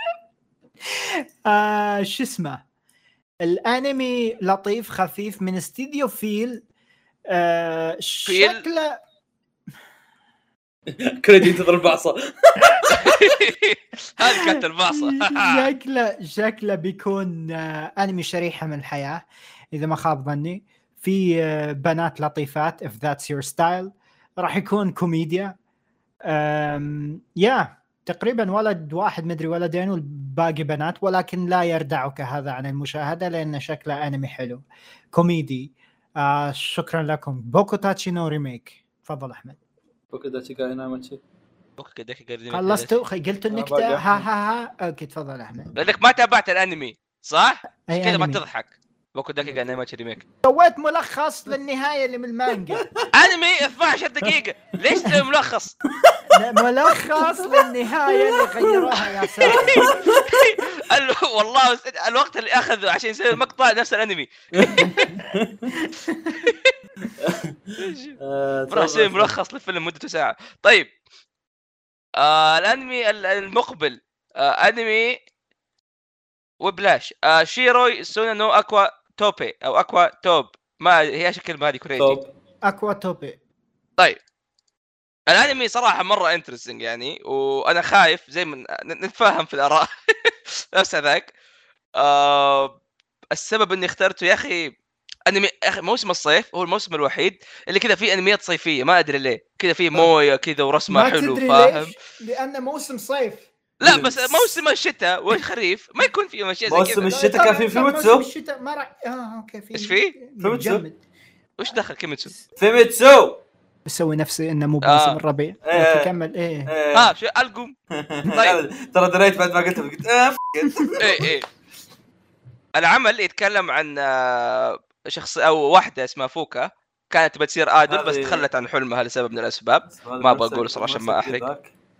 آه شو اسمه الانمي لطيف خفيف من استديو فيل آه فيل؟ شكله كريدي ينتظر البعصه هذه كانت البعصه شكله شكله بيكون آه انمي شريحه من الحياه اذا ما خاب ظني في آه بنات لطيفات if that's your style راح يكون كوميديا آم، يا تقريبا ولد واحد مدري ولدين والباقي بنات ولكن لا يردعك هذا عن المشاهده لان شكله انمي حلو كوميدي آه شكرا لكم بوكو تاتشي نو ريميك تفضل احمد فكر ذا شيكا هنا ما شي أوكي، دقيقة، دقيقة. خلصتوا خ- قلتوا أنا النكته باقي ها أحمد. ها ها اوكي تفضل احمد لانك ما تابعت الانمي صح؟ أي كذا ما أنمي. تضحك بوكو دقيقة انيميشن ريميك سويت ملخص للنهايه اللي من المانجا انمي 12 دقيقة ليش تسوي ملخص؟ لا، ملخص للنهايه اللي غيروها يا ساتر ال- والله بس الوقت اللي اخذه عشان يسوي المقطع نفس الانمي آه، راح يسوي ملخص للفيلم مدته ساعة طيب آه الانمي ال- المقبل آه انمي وبلاش آه شيروي سونا نو اكوا توبي او اكوا توب ما هي ايش الكلمة هذه كريتي طب اكوا توبي الانمي صراحه مره انترستنج يعني وانا خايف زي ما ن- نتفاهم في الاراء نفس هذاك آه السبب اني اخترته يا اخي انمي يا اخي موسم الصيف هو الموسم الوحيد اللي كذا فيه انميات صيفيه ما ادري ليه كذا فيه مويه كذا ورسمه آه. ما حلو تدري فاهم ليش لانه موسم صيف لا بس موسم الشتاء والخريف ما يكون فيه اشياء زي موسم كذا الشتاء كان لا، لا، في لا، فيوتسو. موسم الشتاء ما راح اه اوكي في إيش في؟ فيوتسو. مجمد. وش دخل كيميتسو فيميتسو بسوي نفسي انه مو آه. بموسم الربيع إيه. تكمل ايه ها آه، شو القم طيب ترى دريت بعد ما قلتها قلت آه، ف- ايه ايه العمل يتكلم عن آه، شخص او واحده اسمها فوكا كانت بتصير ادل بس هذه- تخلت عن حلمها لسبب من الاسباب ما أبغى أقول صراحة عشان ما أحرق.